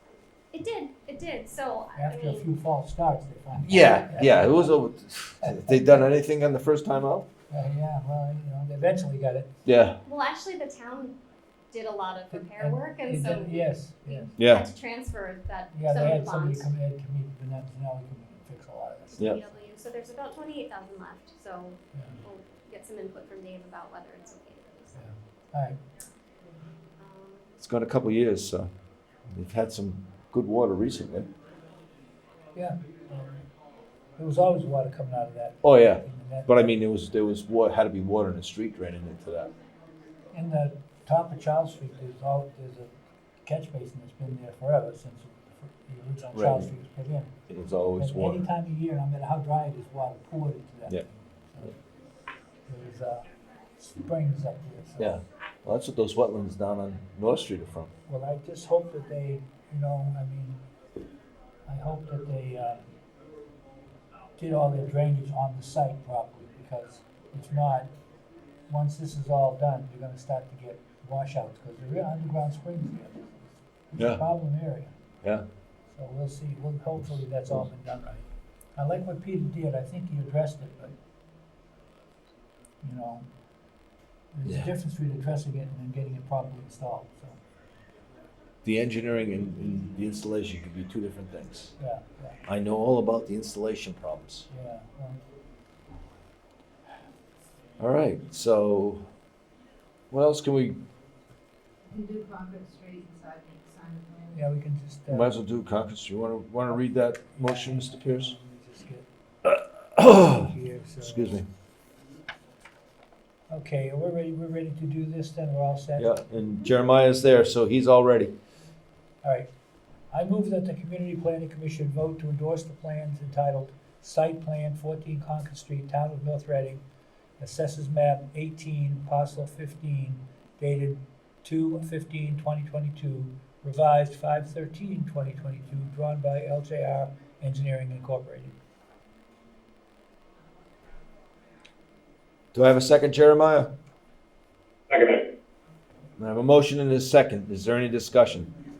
it did, it did, so, I After a mean, few false starts, they Uh, finally. Yeah, yeah, it was, over- they done anything on the first time out? Uh, Yeah, well, you know, they eventually got it. Yeah, well, actually, the town did a lot of repair And work, and they so did- Yes, yes. we had yeah, to transfer that, Yeah, some they of the had somebody bonds to come in, to meet, but now now we can fix a lot of this. Yeah. DPW, so there's about twenty-eight thousand left, so Yeah. we'll get some input from Dave about whether it's okay to release that. All right, Um, it's gone a couple years, so they've had some good water recently. yeah. There was always water coming out of that. Oh, yeah. in that- But I mean, there was there was wa- had to be water in the street draining into that. In the top of Charles Street, there's all, there's a catch basin that's been there forever since the original Right. Charles Street was put in. It was always And water. any time of year, no matter how dry it is, water poured into that. Yeah. thing. So There's, uh, springs up there, so. Yeah. Well, that's what those wetlands down on North Street are from. Well, I just hope that they, you know, I mean, I hope that they, uh, did all their drainage on the site properly, because if not, once this is all done, you're gonna start to get washouts, because there are underground springs there. It's a Yeah. problem area, Yeah. so we'll see, well, hopefully that's all been done right. I like what Peter did, I think he addressed it, but, you know, there's Yeah. a difference between addressing it and then getting it properly installed, so, The engineering and, and the installation could be two different things. yeah, yeah. I know all about the installation problems. Yeah, um, well, All right. So, what else can we? You do Concord Street and Siding, Simon Lane. yeah, we can just. uh, Might as well do conference. You want to want to read that motion, Mr. Pierce? let me just get here, so- Excuse me. Okay, we're ready, we're ready to do this then, we're all set? Yeah. And Jeremiah's there, so he's all ready. All right. I move that the Community Planning Commission vote to endorse the plans entitled Site Plan fourteen Concord Street, Town of North Reading, Assessors Map eighteen, parcel fifteen, dated 2022, revised 2022, drawn by LJR Engineering Incorporated. Do I have a second, Jeremiah? Second it. I have a motion and a second. Is there any discussion?